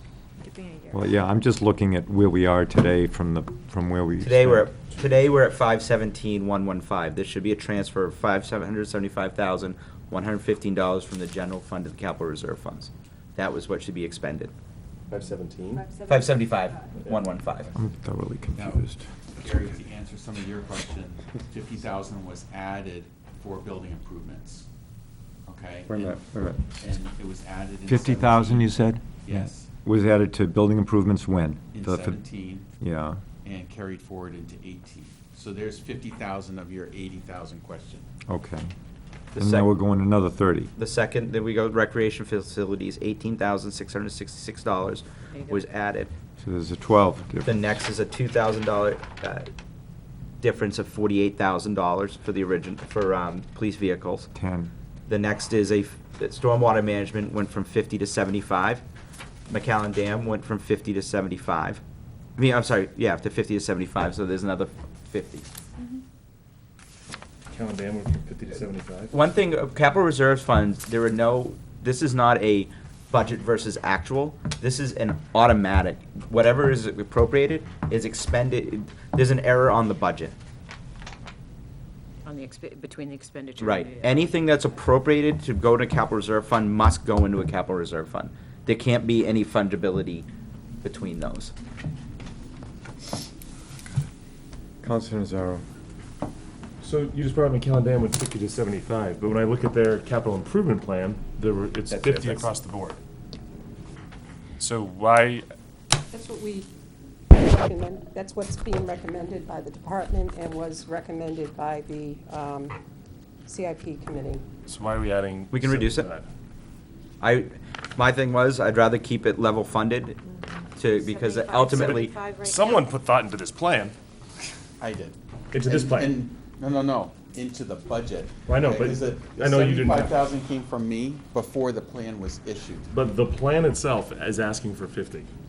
Well, yeah, I'm just looking at where we are today from the, from where we. Today, we're, spent. at- today, we're at five seventeen, one one five. This should be a transfer of five, seven hundred seventy-five thousand, one hundred fifteen dollars from the general fund to the capital reserve funds. That was what should be expended. Five seventeen? Five seventy-five, one one five. I'm thoroughly Now, confused. Gary, to answer some of your question, fifty thousand was added for building improvements, okay? Wait a minute, wait a minute. And it was added in. 50,000, you 17. said? Yes, Was added to building improvements when? in The- seventeen. Yeah. and carried forward into eighteen. So there's fifty thousand of your eighty thousand question. Okay. The And now we're sec- going another 30. The second, then we go recreation facilities, eighteen thousand, six hundred sixty-six dollars There you go. was added. So there's a 12 difference. The next is a two thousand dollar, uh, difference of forty-eight thousand dollars for the origin, for, um, police vehicles. 10. The next is a, f- that stormwater management went from fifty to seventy-five. McAllen Dam went from fifty to seventy-five. I mean, I'm sorry, yeah, to fifty to seventy-five, so there's another fifty. Mm-hmm. Count down, we're from fifty to seventy-five. One thing, uh, capital reserves funds, there are no, this is not a budget versus actual. This is an automatic, whatever is appropriated is expended, there's an error on the budget. On the, expe- between the expenditure. Right, and the- anything that's appropriated to go to capital reserve fund must go into a capital reserve fund. There can't be any fungibility between those. Counselor Nazaro. So you just brought up McAllen Dam went fifty to seventy-five, but when I look at their capital improvement plan, there were, it's That's- fifty that's- across the board. So why, That's what we recommend, that's what's being recommended by the department and was recommended by the um, CIP committee. so why are we adding? We can reduce it. 75? I, my thing was, I'd rather keep it level funded to, because ultimately, Someone put thought into this plan. I did. Into this And- plan. and- No, no, no, into the budget. Well, I know, but I know you didn't have- Seventy-five thousand came from me before the plan was issued. But the plan itself is asking for fifty.